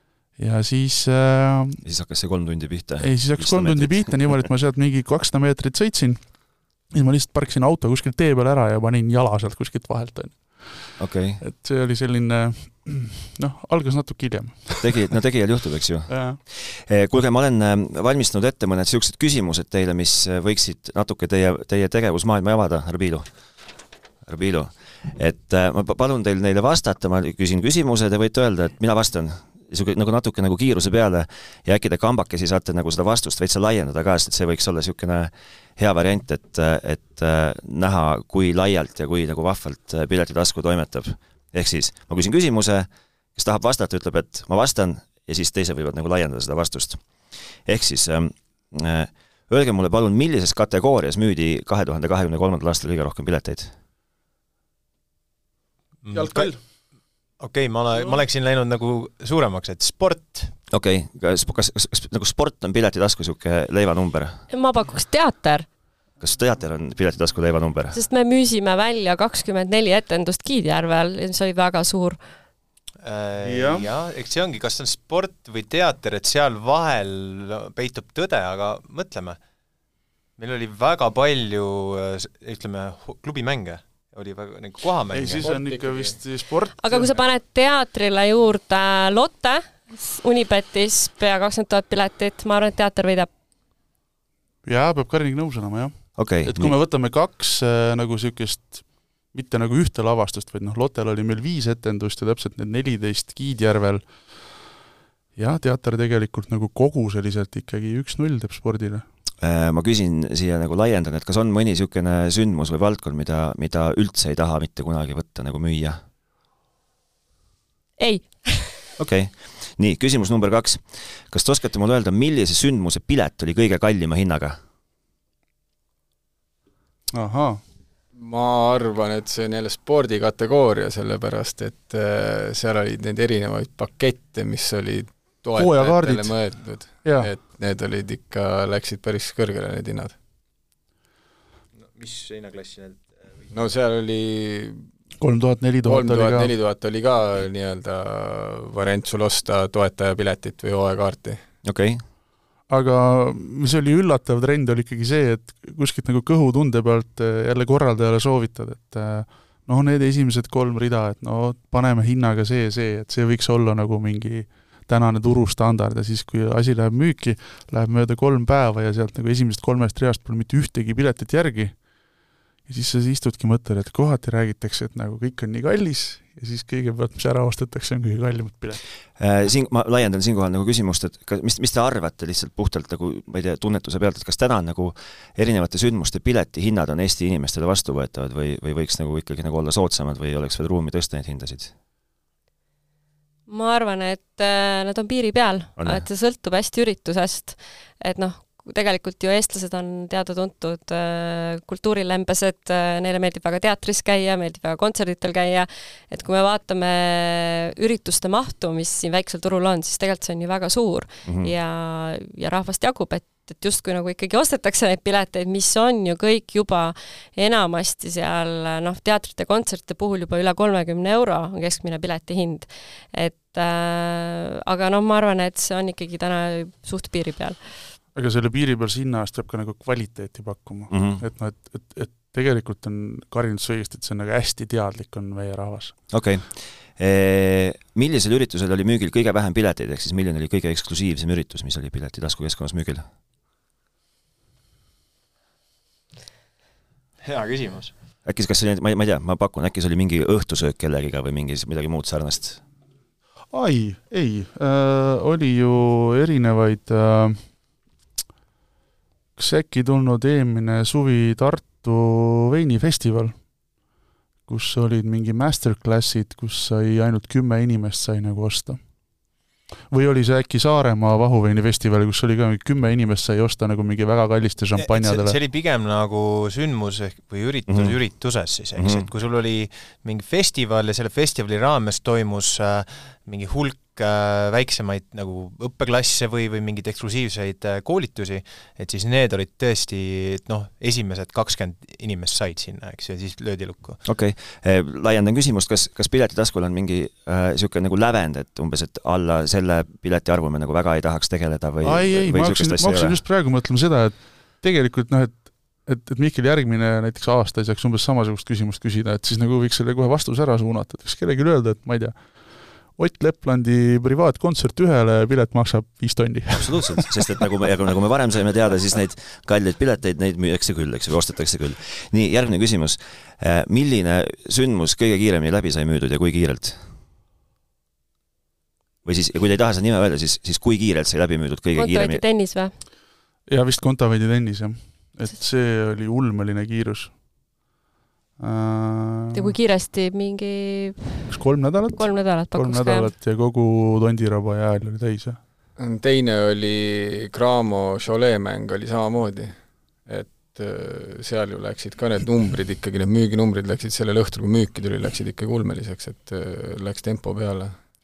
ja siis äh, siis hakkas see kolm tundi pihta? ei, siis hakkas kolm tundi pihta niimoodi, et ma sealt mingi kakssada meetrit sõitsin, siis ma lihtsalt parkisin auto kuskil tee peal ära ja panin jala sealt kuskilt vahelt, on ju okay.. et see oli selline noh, algas natuke hiljem. tegi, no tegijal juhtub, eks ju. Eh, kuulge, ma olen eh, valmistanud ette mõned niisugused küsimused teile, mis eh, võiksid natuke teie, teie tegevusmaailma avada, härra Piilu. härra Piilu, et ma palun teil neile vastata, ma küsin küsimuse, te võite öelda, et mina vastan niisugune nagu natuke nagu kiiruse peale ja äkki te kambakesi saate nagu seda vastust veitsa laiendada ka, sest et see võiks olla niisugune hea variant, et, et äh, näha, kui laialt ja kui nagu vahvalt äh, piletitasku toimetab. ehk siis ma küsin küsimuse, kes tahab vastata, ütleb, et ma vastan ja siis teised võivad nagu laiendada seda vastust. ehk siis ähm, äh, öelge mulle palun, millises kategoorias müüdi kahe tuhande kahekümne kolmandal aastal kõige rohkem pileteid? jalgpall okei okay,, ma ole, ma oleksin läinud nagu suuremaks, et sport. okei okay., kas, kas, kas, kas nagu sport on piletitasku niisugune leivanumber? ma pakuks teater. kas teater on piletitasku leivanumber? sest me müüsime välja kakskümmend neli etendust Kiidjärvel ja see oli väga suur äh,. jah ja,, eks see ongi, kas on sport või teater, et seal vahel peitub tõde, aga mõtleme, meil oli väga palju ütleme, klubimänge oli väga nagu kohamäng. ei, siis on ikka vist sport. aga kui sa paned teatrile juurde Lotte, Unibetis pea kakskümmend tuhat piletit, ma arvan, et teater võidab. jaa, peab Kariniga nõus olema, jah okay,. et kui nii. me võtame kaks äh, nagu niisugust mitte nagu ühte lavastust, vaid noh, Lotel oli meil viis etendust ja täpselt need neliteist Kiidjärvel, jah, teater tegelikult nagu koguseliselt ikkagi üks-null teeb spordile Äh, ma küsin siia nagu laiendan, et kas on mõni niisugune sündmus või valdkond, mida, mida üldse ei taha mitte kunagi võtta nagu müüa? ei. okei okay., nii, küsimus number kaks. kas te oskate mulle öelda, millise sündmuse pilet oli kõige kallima hinnaga? ahhaa ma arvan, et see on jälle spordikategooria, sellepärast et äh, seal olid neid erinevaid pakette, mis olid toetajatele mõeldud, et need olid ikka, läksid päris kõrgele, need hinnad no,. mis hinnaklassi need no seal oli kolm tuhat, neli tuhat oli ka. neli tuhat oli ka nii-öelda variant sul osta toetajapiletit või hooajakarti. okei okay. aga mis oli üllatav trend, oli ikkagi see, et kuskilt nagu kõhutunde pealt eh, jälle korraldajale soovitad, et eh, noh, need esimesed kolm rida, et no paneme hinnaga see, see, et see võiks olla nagu mingi äh, tänane turustandard ja siis, kui asi läheb müüki, läheb mööda kolm päeva ja sealt nagu esimesest kolmest reast pole mitte ühtegi piletit järgi, ja siis sa istudki, mõtled, et kohati räägitakse, et nagu kõik on nii kallis ja siis kõigepealt, mis ära ostetakse, on kõige kallimad piletid äh,. Siin, ma laiendan siinkohal nagu küsimust, et kas, mis, mis te arvate lihtsalt puhtalt nagu, ma ei tea, tunnetuse pealt, et kas täna nagu erinevate sündmuste piletihinnad on Eesti inimestele vastuvõetavad või, või võiks nagu ikkagi nagu olla soodsamad või oleks veel ruumi tõsta neid hindasid? Ma arvan, et äh, nad on piiri peal, et see sõltub hästi üritusest. et noh, tegelikult ju eestlased on teada-tuntud äh, kultuurilembesed, äh, neile meeldib väga teatris käia, meeldib väga kontserditel käia, et kui me vaatame ürituste mahtu, mis siin väiksel turul on, siis tegelikult see on ju väga suur mm -hmm. ja, ja rahvast jagub, et et justkui nagu ikkagi ostetakse neid pileteid, mis on ju kõik juba enamasti seal noh, teatrite, kontsertide puhul juba üle kolmekümne euro on keskmine pileti hind. et äh, aga noh, ma arvan, et see on ikkagi täna suht piiri peal. aga selle piiripealse hinna eest peab ka nagu kvaliteeti pakkuma mm, -hmm. et noh, et, et, et tegelikult on Karin ütles õigesti, et see on nagu hästi teadlik, on meie rahvas. okei okay millisel üritusel oli müügil kõige vähem pileteid, ehk siis milline oli kõige eksklusiivsem üritus, mis oli Piletitasku keskkonnas müügil? Hea küsimus. äkki, kas see oli, ma ei, ma ei tea, ma pakun, äkki see oli mingi õhtusöök kellegiga või mingi, midagi muud sarnast? ai, ei äh,, oli ju erinevaid äh, kas äkki tulnud eelmine suvi Tartu veinifestival kus olid mingi masterclass'id, kus sai ainult kümme inimest sai nagu osta. Või oli see äkki Saaremaa vahuveinifestival, kus oli ka kümme inimest sai osta nagu mingi väga kalliste šampanjadele? see oli pigem nagu sündmus ehk või üritus mm -hmm. ürituses siis, eks mm, -hmm. et kui sul oli mingi festival ja selle festivali raames toimus äh, mingi hulk väiksemaid nagu õppeklasse või, või mingeid eksklusiivseid äh, koolitusi, et siis need olid tõesti noh, esimesed kakskümmend inimest said sinna, eks ju, ja siis löödi lukku. okei okay., laiendan küsimust, kas, kas Piletitaskul on mingi niisugune äh, nagu lävend, et umbes, et alla selle pileti arvu me nagu väga ei tahaks tegeleda või ei, ei, ma hakkasin, ma hakkasin just praegu mõtlema seda, et tegelikult noh, et et, et Mihkel järgmine näiteks aasta ei saaks umbes samasugust küsimust küsida, et siis nagu võiks selle kohe vastuse ära suunata, et võiks kellelegi öelda, et ma ei tea, Ott Leplandi privaatkontsert ühele, pilet maksab viis tonni. absoluutselt, sest et nagu me, nagu me varem saime teada, siis neid kalleid pileteid, neid müüakse küll, eks ju, ostetakse küll. nii, järgmine küsimus. Äh, milline sündmus kõige kiiremini läbi sai müüdud ja kui kiirelt? või siis, kui te ei taha seda nime öelda, siis, siis kui kiirelt sai läbi müüdud kõige Kontaveidi kiiremini? tennis või? jaa, vist Kontaveidi tennis, jah. et see oli ulmeline kiirus Äh, ja kui kiiresti mingi kas kolm nädalat? kolm nädalat kolm nädalat ja kogu Tondiraba jääl oli täis, jah. teine oli Cramo Cholet mäng oli samamoodi, et äh, seal ju läksid ka need numbrid ikkagi, need müüginumbrid läksid sellel õhtul, kui müüki tuli, läksid ikkagi ulmeliseks, et äh, läks tempo peale